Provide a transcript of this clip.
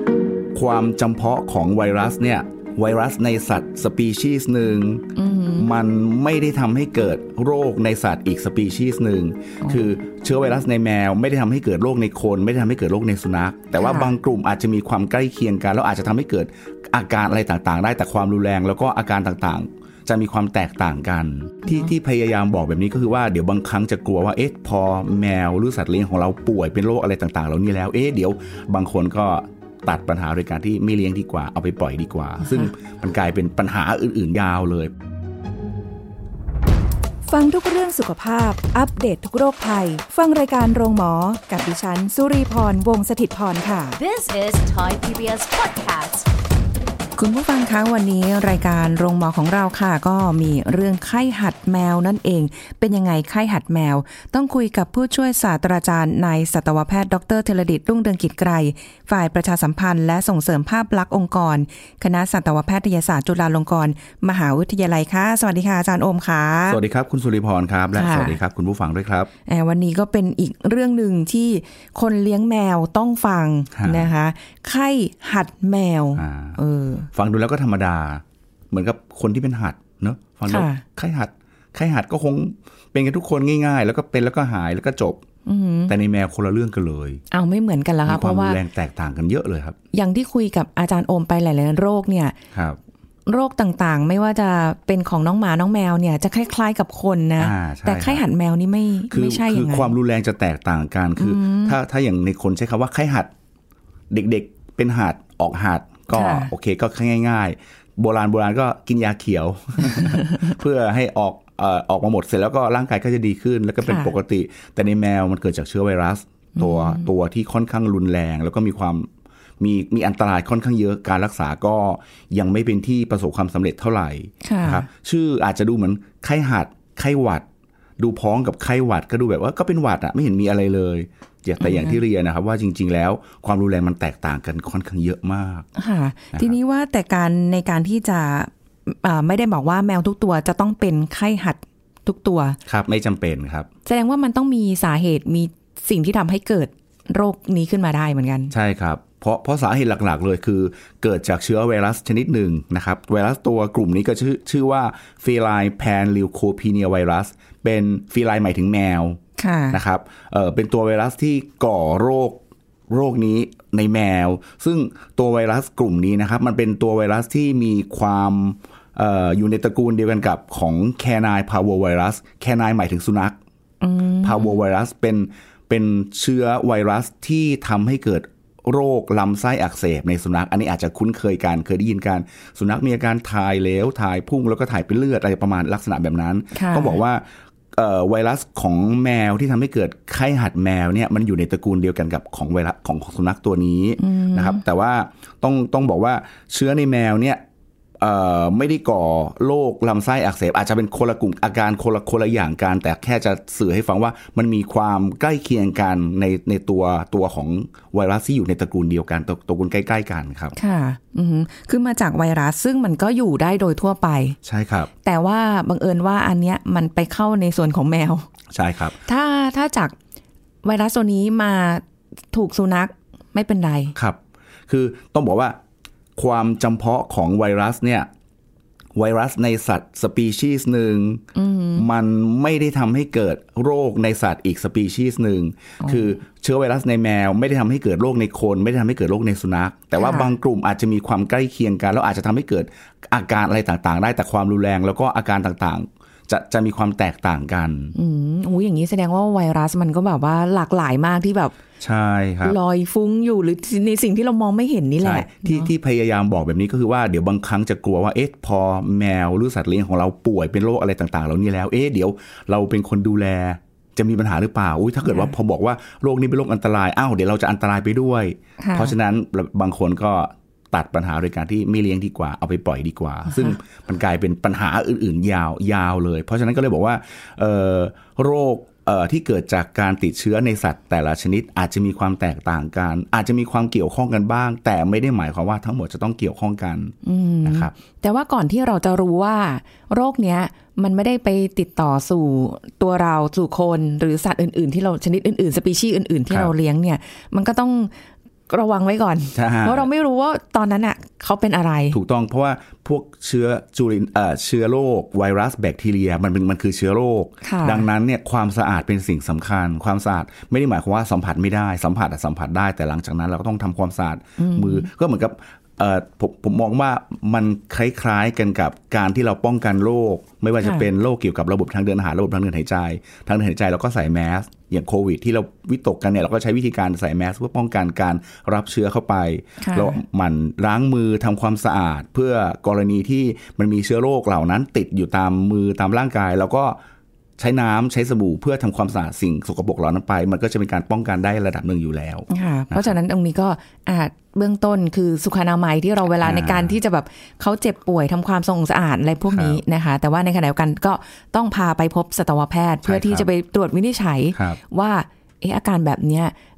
ความจำเพาะของไวรัสเนี่ย ไวรัสในสัตว์สปีชีส์หนึ่งมันไม่ได้ทำให้เกิดโรคในสัตว์อีกสปีชีส์หนึ่งคือเชื้อไวรัสในแมวไม่ได้ทำให้เกิดโรคในคน ไม่ได้ทำให้เกิดโรคในสุนัข แต่ว่าค่ะบางกลุ่มอาจจะมีความใกล้เคียงกัน แล้วอาจจะทำให้เกิดอาการอะไรต่างๆ ได้แต่ความรุนแรงแล้วก็อาการต่างๆ จะมีความแตกต่างกัน ที่ที่พยายามบอกแบบนี้ก็คือว่าเดี๋ยวบางครั้งจะกลัวว่าเอ๊ะพอแมวหรือสัตว์เลี้ยงของเราป่วยเป็นโรคอะไรต่างๆเหล่านี้แล้วเอ๊ะเดี๋ยวบางคนก็ตัดปัญหาโดยการที่ไม่เลี้ยงดีกว่าเอาไปปล่อยดีกว่า ซึ่งมันกลายเป็นปัญหาอื่นๆยาวเลย ฟังทุกเรื่องสุขภาพ อัปเดตททุกโรคภัย ฟังรายการโรงหมอ กับดิฉัน สุรีพรวงศิตพรค่ะ This is Thai PBS podcast. คุณผู้ฟังคะวันนี้รายการโรงหมอของเราค่ะ ก็มีเรื่องไข้หัดแมวนั่นเอง เป็นยังไงไข้หัดแมว ต้องคุยกับผู้ช่วยศาสตราจารย์นายสัตวแพทย์ดรเทเลดิตรุ่งเรืองกิจไกรฝ่ายประชาสัมพันธ์และส่งเสริมภาพลักษณ์องค์กร คณะสัตวแพทยศาสตร์จุฬาลงกรณ์มหาวิทยาลัยค่ะสวัสดีค่ะอาจารย์โอมค่ะสวัสดีครับคุณสุริพรครับและค่ะสวัสดีครับคุณผู้ฟังด้วยครับแอบวันนี้ก็เป็นอีกเรื่องหนึ่งที่คนเลี้ยงแมวต้องฟังฮะนะคะ ไข้หัดแมวอ่าเออฟังดูแล้วก็ธรรมดา เหมือนกับคนที่เป็นหัดเนอะฟังดูค่ะไข้หัดไข้หัดก็คงเป็นกันทุกคนง่าย ๆ แล้วก็เป็นแล้วก็หายแล้วก็จบแต่ในแมวคนละเรื่องกันเลย เอาไม่เหมือนกันแล้วมีค่ะคเพวามราะรุว่านแรงแตกต่างกันเยอะเลยครับ อย่างที่คุยกับอาจารย์โอมไปหลายๆโรคเนี่ยครับ โรคต่างๆ ไม่ว่าจะเป็นของน้องหมาน้องแมวเนี่ย จะคล้าย ๆกับคนนะอ่าใช่แต่ไข้หัดแมวนี่ไม่คือไม่ใช่อคืย่างนั้นความรุนแรงจะแตกต่างกันคืออถ้าถ้าอย่างในคนใช้คำว่าไข้หัด เด็กๆเป็นหัดออกหัด ก็ค่ะโอเคก็ง่ายๆ โบราณโบราณก็กินยาเขียว เพื่อให้ออกเอ่อออกมาหมดเสร็จแล้วก็ร่างกายก็จะดีขึ้น แล้วก็เป็นค่ะปกติ แต่ในแมวมันเกิดจากเชื้อไวรัส ตัวตัวที่ค่อนข้างรุนแรง แล้วก็มีความมีมีอันตรายค่อนข้างเยอะการรักษาก็ยังไม่เป็นที่ประสบความสำเร็จเท่าไหร่ค่ะนะครับชื่ออาจจะดูเหมือนไข้หัดไข้หวัด ดูพ้องกับไข้หวัดก็ดูแบบว่าก็เป็นหวัดอะไม่เห็นมีอะไรเลย อย่างแต่อย่างที่เรียนนะครับ ว่าจริง ๆ แล้วความรุนแรงมันแตกต่างกันค่อนข้างเยอะมากค่ะ ทีนี้ว่าแต่การในการที่จะอ่าไม่ได้บอกว่าแมวทุกตัวจะต้องเป็นไข้หัดทุกตัวครับ ไม่จำเป็นครับ แสดงว่ามันต้องมีสาเหตุมีสิ่งที่ทำให้เกิดโรคนี้ขึ้นมาได้เหมือนกัน ใช่ครับเพราะเพราะสาเหตุหลักๆ เลยคือ เกิดจากเชื้อไวรัสชนิดหนึ่งนะครับ ไวรัสตัวกลุ่มนี้ก็ชื่อชื่อว่า feline panleukopenia virus เป็น feline หมายถึงแมวค่ะ นะครับเอ่อเป็นตัวไวรัสที่ก่อโรคโรคนี้ในแมว ซึ่งตัวไวรัสกลุ่มนี้นะครับ มันเป็นตัวไวรัสที่มีความเอออยู่ในตระกูลเดียวกันกับของแคนายพาวไวรัสแคนายหมายถึงสุนัขพาวไวรัสเป็นเป็นเชื้อไวรัสที่ทำให้เกิดโรคลำไส้อักเสบในสุนัข อันนี้อาจจะคุ้นเคยกันเคยได้ยินกันสุนัขมีอาการถ่ายเหลวถ่ายพุ่งแล้วก็ถ่ายเป็นเลือดอะไรประมาณลักษณะแบบนั้นค่ะก็บอกว่าเอ่อ ไวรัสของแมวที่ทำให้เกิดไข้หัดแมวเนี่ยมันอยู่ในตระกูลเดียวกันกับของไวรัสของสุนัขตัวนี้นะครับ แต่ว่าต้องต้องบอกว่าเชื้อในแมวเนี่ยเอ่อ ไม่ได้ก่อโรคลำไส้อักเสบ อาจจะเป็นคนละกลุ่มอาการคนละคนละอย่างกัน แต่แค่จะสื่อให้ฟังว่ามันมีความใกล้เคียงกันในในตัวตัวของไวรัสที่อยู่ในตระกูลเดียวกันตระตระกูลใกล้ ๆ กันครับ ค่ะอือหือคือมาจากไวรัสซึ่งมันก็อยู่ได้โดยทั่วไป ใช่ครับ แต่ว่าบังเอิญว่าอันเนี้ยมันไปเข้าในส่วนของแมว ใช่ครับ ถ้าถ้าจากไวรัสตัวนี้มาถูกสุนัขไม่เป็นไรครับ คือต้องบอกว่า ความจำเพาะของไวรัสเนี่ยไวรัสในสัตว์สปีชีส์หนึ่งมันไม่ได้ทำให้เกิดโรคในสัตว์อีกสปีชีส์หนึ่งคือเชื้อไวรัสในแมว ไม่ได้ทำให้เกิดโรคในคน ไม่ได้ทำให้เกิดโรคในสุนัข แต่ว่าค่ะบางกลุ่มอาจจะมีความใกล้เคียงกัน แล้วอาจจะทำให้เกิดอาการอะไรต่างๆ ได้แต่ความรุนแรงแล้วก็อาการต่างๆ จะจะมีความแตกต่างกันอืมโอ้ยอย่างนี้แสดงว่าไวรัสมันก็แบบว่าหลากหลายมากที่แบบ ใช่ครับลอยฟุ้งอยู่หรือในสิ่งที่เรามองไม่เห็นนี่แหใช่ละที่เนอะที่พยายามบอกแบบนี้ก็คือว่าเดี๋ยวบางครั้งจะกลัวว่าเอ๊ะพอแมวหรือสัตว์เลี้ยงของเราป่วยเป็นโรคอะไรต่างๆเหล่านี้แล้วเอ๊ะเดี๋ยวเราเป็นคนดูแลจะมีปัญหาหรือเปล่าอุ้ยถ้าเกิดว่าพอบอกว่าโรคนี้เป็นโรคอันตราย อ้าว เดี๋ยวเราจะอันตรายไปด้วยค่ะเพราะฉะนั้นบางคนก็ ตัดปัญหาโดยการที่ไม่เลี้ยงดีกว่าเอาไปปล่อยดีกว่า ซึ่งมันกลายเป็นปัญหาอื่น ๆ ยาวยาวเลย เพราะฉะนั้นก็เลยบอกว่าเอ่อโรคเอ่อที่เกิดจากการติดเชื้อในสัตว์ แต่ละชนิดอาจจะมีความแตกต่างกัน อาจจะมีความเกี่ยวข้องกันบ้าง แต่ไม่ได้หมายความว่าทั้งหมดจะต้องเกี่ยวข้องกันนะครับแต่ว่าก่อนที่เราจะรู้ว่า โรคเนี้ยมันไม่ได้ไปติดต่อสู่ตัวเราสู่คนหรือสัตว์อื่น ๆ ที่เราชนิดอื่น ๆ สปีชีส์อื่น ๆ ที่ครับเราเลี้ยงเนี่ย มันก็ต้อง ระวังไว้ก่อนใช่เพราะเราไม่รู้ว่าตอนนั้นอะเขาเป็นอะไร ถูกต้องเพราะว่าพวกเชื้อจูรินเอ่อเชื้อโรคไวรัสแบคทีเรียมันเป็นมันคือเชื้อโรคค่ะดังนั้นเนี่ยความสะอาดเป็นสิ่งสำคัญ ความสะอาดไม่ได้หมายความว่าสัมผัสไม่ได้สัมผัสอะสัมผัสได้แต่หลังจากนั้นเราก็ต้องทำความสะอาดมือก็เหมือนกับเอ่อผมผมมองว่ามันคล้ายๆกันกับการที่เราป้องกันโรคไม่ว่าจะค่ะเป็นโรคเกี่ยวกับระบบทางเดินอาหารระบบทางเดินหายใจ ทางเดินหายใจเราก็ใส่แมส อย่างโควิด ที่เราวิตกกันเนี่ยเราก็ใช้วิธีการใส่แมสเพื่อป้องกันการรับเชื้อเข้าไปค่ะเราหมั่นล้างมือทำความสะอาด เพื่อกรณีที่มันมีเชื้อโรคเหล่านั้นติดอยู่ตามมือตามร่างกายแล้วก็ ใช้น้ำใช้สบู่เพื่อทำความสะอาดสิ่งสกปรกเหล่านั้นไป มันก็จะเป็นการป้องกันได้ระดับหนึ่งอยู่แล้วค่ะเพราะฉะนั้นตรงนี้ก็อาจเบื้องต้นคือสุขอนามัยที่เราเวลาอ่าในการที่จะแบบเขาเจ็บป่วยทำความสะอาดสะอาดอะไรพวกนี้นะคะ แต่ว่าในขณะเดียวกันก็ต้องพาไปพบสัตวแพทย์ เพื่อที่จะไปตรวจวินิจฉัยครับว่าเอออาการแบบเนี้ย